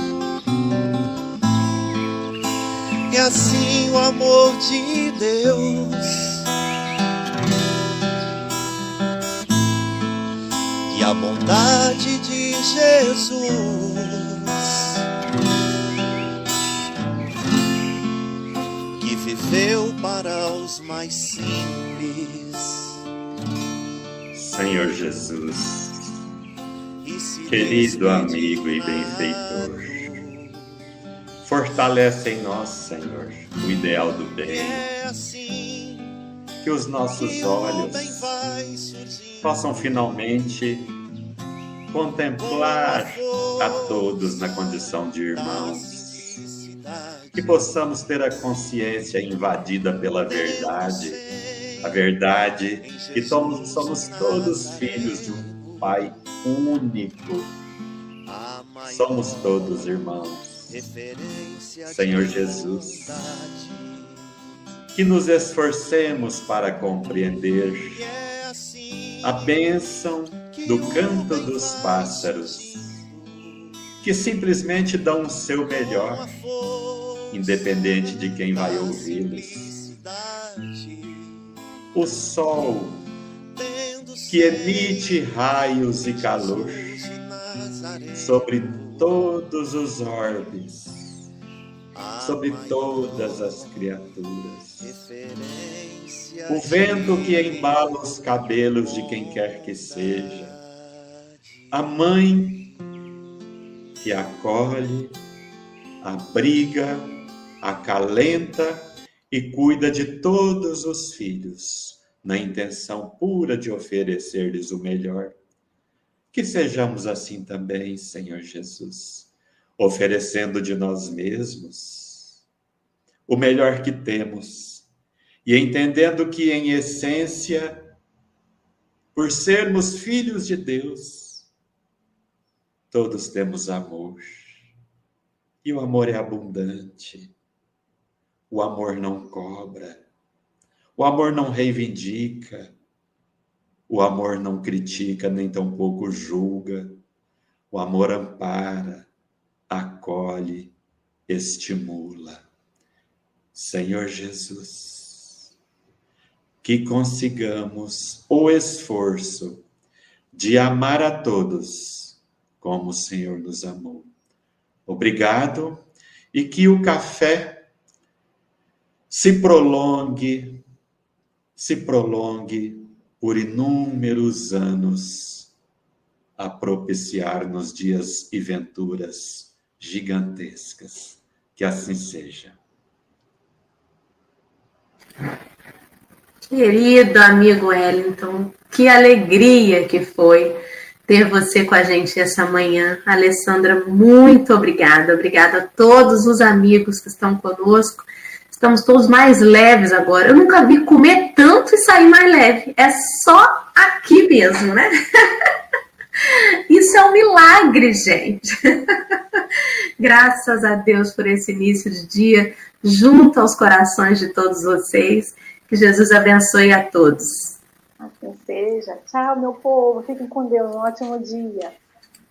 E assim o amor de Deus e a bondade de Jesus que viveu para os mais simples. Senhor Jesus, querido amigo e benfeitor Fortalece em nós, Senhor, o ideal do bem. Que os nossos olhos possam finalmente contemplar a todos na condição de irmãos. Que possamos ter a consciência invadida pela verdade, a verdade que somos, somos todos filhos de um Pai único. Somos todos irmãos Senhor Jesus, que nos esforcemos para compreender a bênção do canto dos pássaros, que simplesmente dão o seu melhor, independente de quem vai ouvi-los. O sol que emite raios e calor sobre todos os orbes, sobre todas as criaturas. O vento que embala os cabelos de quem quer que seja. A mãe que acolhe, abriga, acalenta e cuida de todos os filhos, na intenção pura de oferecer-lhes o melhor que sejamos assim também, Senhor Jesus, oferecendo de nós mesmos o melhor que temos e entendendo que, em essência, por sermos filhos de Deus, todos temos amor. E o amor é abundante. O amor não cobra. O amor não reivindica. O amor não critica, nem tampouco julga. O amor ampara, acolhe, estimula. Senhor Jesus, que consigamos o esforço de amar a todos como o Senhor nos amou. Obrigado e que o café se prolongue, se prolongue por inúmeros anos a propiciar-nos dias e venturas gigantescas. Que assim seja. Querido amigo Wellington, que alegria que foi ter você com a gente essa manhã. Alessandra, muito obrigada. Obrigada a todos os amigos que estão conosco. Estamos todos mais leves agora. Eu nunca vi comer tanto e sair mais leve. É só aqui mesmo, né? Isso é um milagre, gente. Graças a Deus por esse início de dia, junto aos corações de todos vocês. Que Jesus abençoe a todos. Assim seja. Tchau, meu povo. Fiquem com Deus. Um ótimo dia.